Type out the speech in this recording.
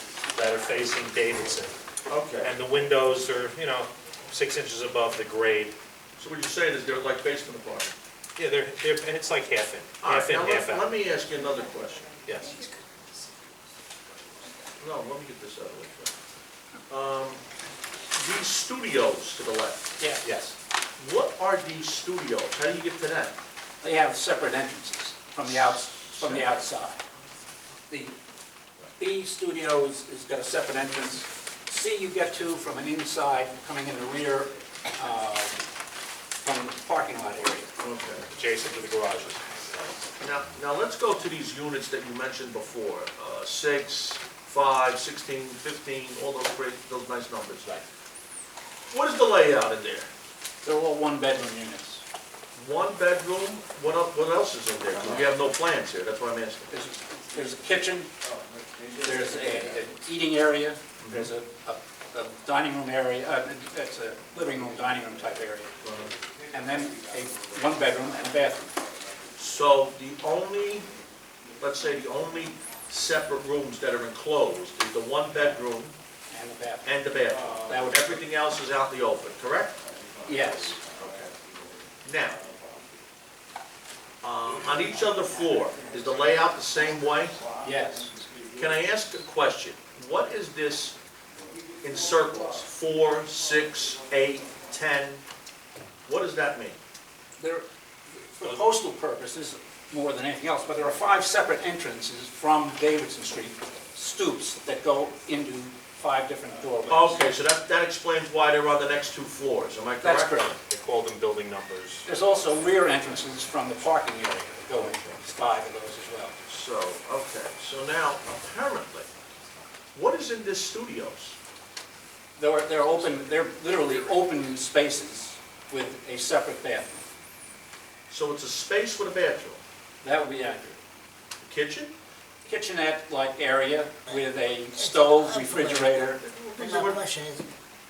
that are facing Davidson. Okay. And the windows are, you know, six inches above the grade. So what you're saying is they're like basement apartments? Yeah, they're, they're, and it's like half in, All right, half in, now half let, let out, me ask you another question. yes. No, let me get this out of the way. first. Um, These studios to the left, Yeah, Yes. what are these studios? How do you get to that? they have separate entrances from the outs, from the outside. The B Studios has got a separate entrance. C you get to from an inside, coming in the rear, uh, from the parking lot area. Okay. Adjacent to the garages. Now, now let's go to these units that you mentioned before, uh, six, five, sixteen, fifteen, all those great, those nice numbers. Right. What is the layout in there? They're all one-bedroom units. One bedroom, what el, what else is in there? 'Cause we have no plans here, that's what I'm asking. There's, there's a kitchen, there's a, an eating area, there's a, a a dining room area, uh, it's a living room, dining room type area. And then a one-bedroom and a bathroom. So the only, let's say the only separate rooms that are enclosed is the one bedroom And a bathroom, and the That bathroom. would- Everything else is out in the open, correct? yes. Now, uh, on each other floor, is the layout the same way? Yes, Can I ask a question? What is this in circles? Four, six, eight, ten? What does that mean? there, for postal purposes, more than anything else, but there are five separate entrances from Davidson Street, stoops that go into five different doorways. Okay, so that, that explains why they're on the next two floors, am I correct? That's correct. They call them building numbers. There's also rear entrances from the parking area that go into, there's five of those as well. So, okay, so now, apparently, what is in this studios? They're, they're open, they're literally open spaces with a separate bathroom. So it's a space with a bathroom, That would be accurate. kitchen? Kitchenette-like area with a stove, refrigerator, My question is,